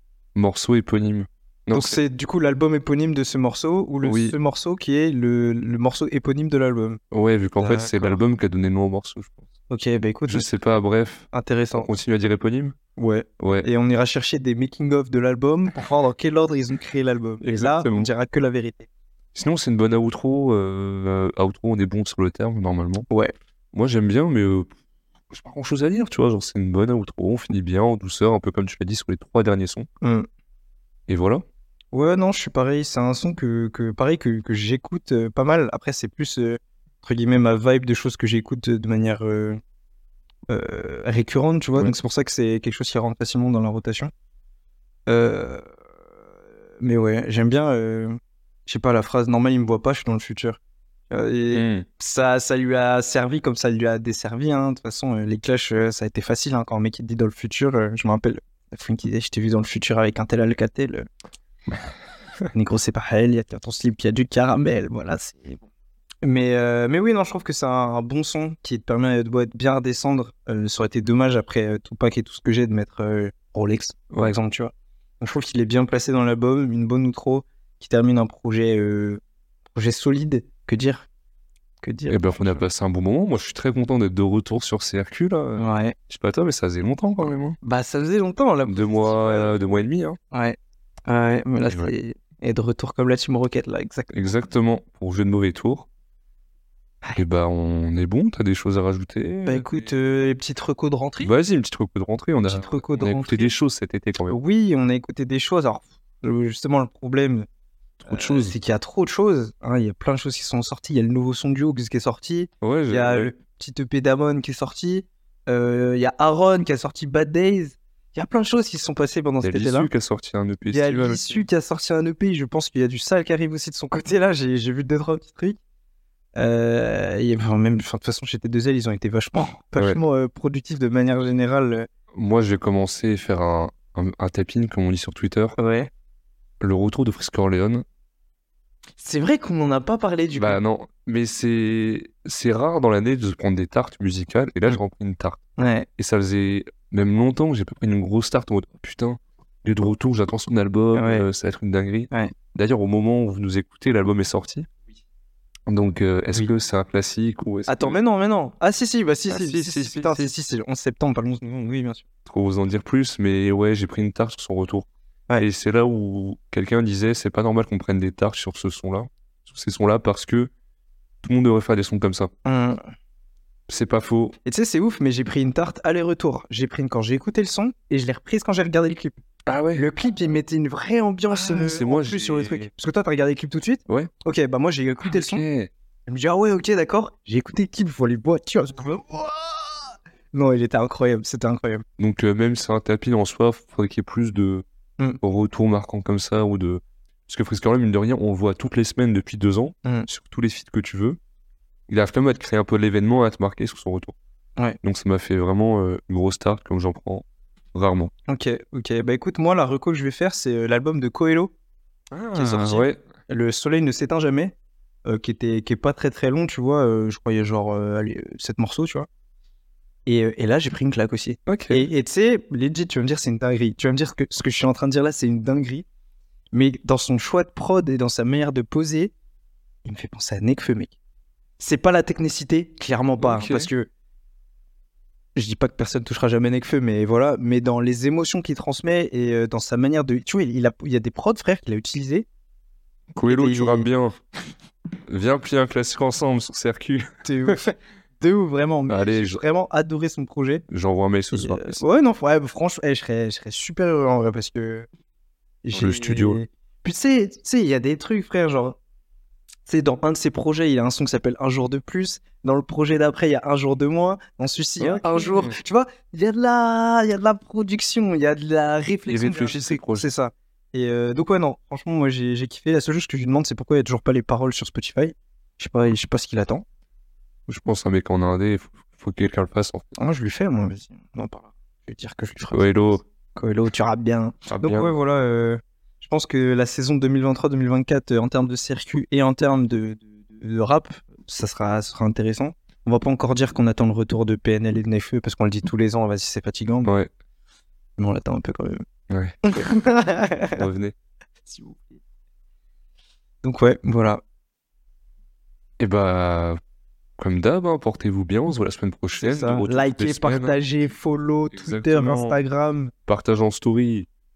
morceau éponyme. Non, Donc c'est du coup l'album éponyme de ce morceau ou le Oui. ce morceau qui est le, le morceau éponyme de l'album. Ouais, vu qu'en fait, c'est D'accord. l'album qui a donné le nom au morceau, je pense. Ok, bah écoute, Je sais pas, bref. On intéressant. continue à dire éponyme Ouais. Ouais. Et on ira chercher des making of de l'album pour voir dans quel ordre ils ont créé l'album. Et là, Exactement. on dira que la vérité. Sinon, c'est une bonne outro. euh, outro, on est bon sur le terme, normalement. Ouais. Moi, j'aime bien, mais euh, j'ai pas grand chose à dire, tu vois. Genre, c'est une bonne outro. On finit bien, en douceur, un peu comme tu l'as dit sur les trois derniers sons. Hmm. Et voilà. Ouais, non, je suis pareil. C'est un son que, que pareil que, que j'écoute euh, pas mal. Après, c'est plus euh, entre guillemets ma vibe de choses que j'écoute euh, de manière euh, euh, récurrente, tu vois. Ouais. Donc c'est pour ça que c'est quelque chose qui rentre facilement dans la rotation. Euh, Mais ouais, j'aime bien. euh, Je sais pas la phrase. Normal, il me voit pas. Je suis dans le futur. Euh, et ça, ça lui a servi comme ça lui a desservi. hein. De toute façon, euh, les clashs, euh, ça a été facile. hein. Quand un mec il te dit dans le futur, euh, je me rappelle, la fois qui disait Je t'ai vu dans le futur avec un tel Alcatel. euh. Négro, c'est pareil. Il y a ton slip, il y a du caramel. Voilà, c'est bon. Mais, euh, mais oui, non, je trouve que c'est un, un bon son qui te permet de ouais, de bien redescendre. Euh, ça aurait été dommage après euh, Tupac et tout ce que j'ai de mettre euh, Rolex, par exemple, tu vois. Donc, je trouve qu'il est bien placé dans l'album, une bonne outro qui termine un projet, euh, projet solide. Que dire Que dire Et ben, on a passé un bon moment. Moi, je suis très content d'être de retour sur CRQ, là. Ouais. Je sais pas toi, mais ça faisait longtemps quand même. hein. Bah, ça faisait longtemps, là. Deux mois, euh, deux mois et demi. hein. Ouais. Ouais, mais là, Et ouais. c'est. Et de retour comme là, tu me roquettes, là, exact. Exactement. Pour jeu de mauvais tour. Et bah, on est bon. T'as des choses à rajouter Bah, écoute, euh, les petites recos de rentrée. Vas-y, une petite reco de rentrée. On a, Petites recos de on a rentrée. écouté des choses cet été quand même. Oui, on a écouté des choses. Alors, le- justement, le problème, Trop de euh, choses. c'est qu'il y a trop de choses. hein. Il y a plein de choses qui sont sorties. Il y a le nouveau son du Hawks qui est sorti. Ouais, Il j'ai- y a ouais. le petit EP d'Amon qui est sorti. Euh, Il y a Aaron qui a sorti Bad Days. Il y a plein de choses qui se sont passées pendant Il y a cet été-là. l'issue qui a sorti un EP Il y a estival. l'issue qui a sorti un EP. Je pense qu'il y a du sale qui arrive aussi de son côté. Là, j'ai j'ai vu deux, trois petits trucs. Euh, et, enfin, même, enfin, de toute façon, chez T2L, ils ont été vachement, vachement euh, productifs de manière générale. Moi, j'ai commencé à faire un, un, un tapping, comme on dit sur Twitter, Ouais. le retour de Frisk Orleans. C'est vrai qu'on n'en a pas parlé du Bah non, mais c'est c'est rare dans l'année de se prendre des tartes musicales, et là, j'ai rempli une tarte. coup. Ouais. Et ça faisait même longtemps que j'ai pas pris une grosse tarte en mode oh, putain, il est de retour, j'attends son album, Ouais. euh, ça va être une dinguerie. Ouais. D'ailleurs, au moment où vous nous écoutez, l'album est sorti. Donc, euh, est-ce que c'est un classique ou est-ce Attends, que- mais non, mais non. Ah, si, si, bah, si, Ah, si, si, si, si, putain, si. si, si, c'est le 11 septembre, pas le 11 novembre, oui, bien sûr. trop vous en dire plus, mais ouais, j'ai pris une tarte sur son retour. Ouais. Et c'est là où quelqu'un disait c'est pas normal qu'on prenne des tartes sur ce son-là, sur ces sons-là, parce que tout le monde devrait faire des sons comme ça. Hum. C'est pas faux. Et tu sais, c'est ouf, mais j'ai pris une tarte aller-retour. J'ai pris une quand j'ai écouté le son et je l'ai reprise quand j'ai regardé le clip. Ah ouais Le clip, il mettait une vraie ambiance Ah, euh, c'est en moi, plus j'ai- sur le truc. Parce que toi, t'as regardé le clip tout de suite Ouais. Ok, bah moi, j'ai écouté le son. Je me dis, ah ouais, ok, d'accord. J'ai écouté le clip, je vois les voitures. je me dis, Ouah Non, il était incroyable, c'était incroyable. Donc, euh, même si c'est un tapis en soi, faudrait qu'il y ait plus de Mm. retours marquants comme ça, ou de. Parce que Friscarla, mine de rien, on le voit toutes les semaines depuis deux ans, Mm. sur tous les feeds que tu veux. Il arrive quand même à te créer un peu l'événement, à te marquer sur son retour. Ouais. Donc, ça m'a fait vraiment euh, une grosse tarte, comme j'en prends rarement. Ok, ok. Bah écoute, moi, la reco que je vais faire, c'est euh, l'album de Coelho, qui est sorti. Ouais, Le soleil ne s'éteint jamais, euh, qui, était, qui est pas très très long, tu vois. euh, je croyais genre, euh, allez, 7 morceaux, tu vois. Et, euh, et là, j'ai pris une claque aussi. ok. Et et tu sais, legit, tu vas me dire, c'est une dinguerie. Tu vas me dire que ce que je suis en train de dire là, c'est une dinguerie. Mais dans son choix de prod et dans sa manière de poser, il me fait penser à Nekfeu, mec. C'est pas la technicité, clairement pas. hein, Ok. parce que je dis pas que personne touchera jamais Nekfeu, mais voilà. Mais dans les émotions qu'il transmet et euh, dans sa manière de. Tu vois, il, il a, il y a des prods, frère, qu'il a utilisé. Coelho, Et- tu rames bien. Viens plier un classique ensemble sur CRQ. De ouf. De ouf, vraiment. Mais Allez, j'ai je- vraiment adoré son projet. J'envoie un mail ce Et, soir. euh, ouais, non, ouais, bah, franchement, eh, je, serais, je serais super heureux en vrai parce que. j'ai- studio. Puis tu sais, tu sais, il y a des trucs, frère, genre. Tu sais, dans un de ses projets, il y a un son qui s'appelle Un jour de plus. Dans le projet d'après, il y a Un jour de moins. Dans celui-ci, il y a un jour. Tu vois, il y, a de la... il y a de la production, il y a de la Il réflexion. il y a- réfléchit ses projets. C'est ça. Et euh, donc, ouais, non, franchement, moi j'ai j'ai kiffé. La seule chose que je lui demande, c'est pourquoi il n'y a toujours pas les paroles sur Spotify. Je sais pas, je sais pas ce qu'il attend. Je pense à un mec en indé, il faut, faut que quelqu'un le fasse. En fait. Ah, je lui fais, moi, vas-y. Non, par là. Je vais dire que je lui ferai. Coelho, Coelho, tu rappes bien. rames Donc, bien. ouais, voilà. euh, je pense que la saison 2023-2024, euh, en termes de circuit et en termes de, de- de rap, ça sera, ça sera intéressant. On va pas encore dire qu'on attend le retour de PNL et de Nefeu parce qu'on le dit tous les ans, vas-y, c'est fatigant. Mais Ouais, on l'attend un peu quand même. Ouais. revenez. S'il vous plaît. Donc, ouais, voilà. Et bah, comme d'hab, hein, portez-vous bien. On se voit la semaine prochaine. C'est ça. De retour toutes les Likez, semaines. partagez, follow, Twitter, Exactement. Instagram. Partage en story.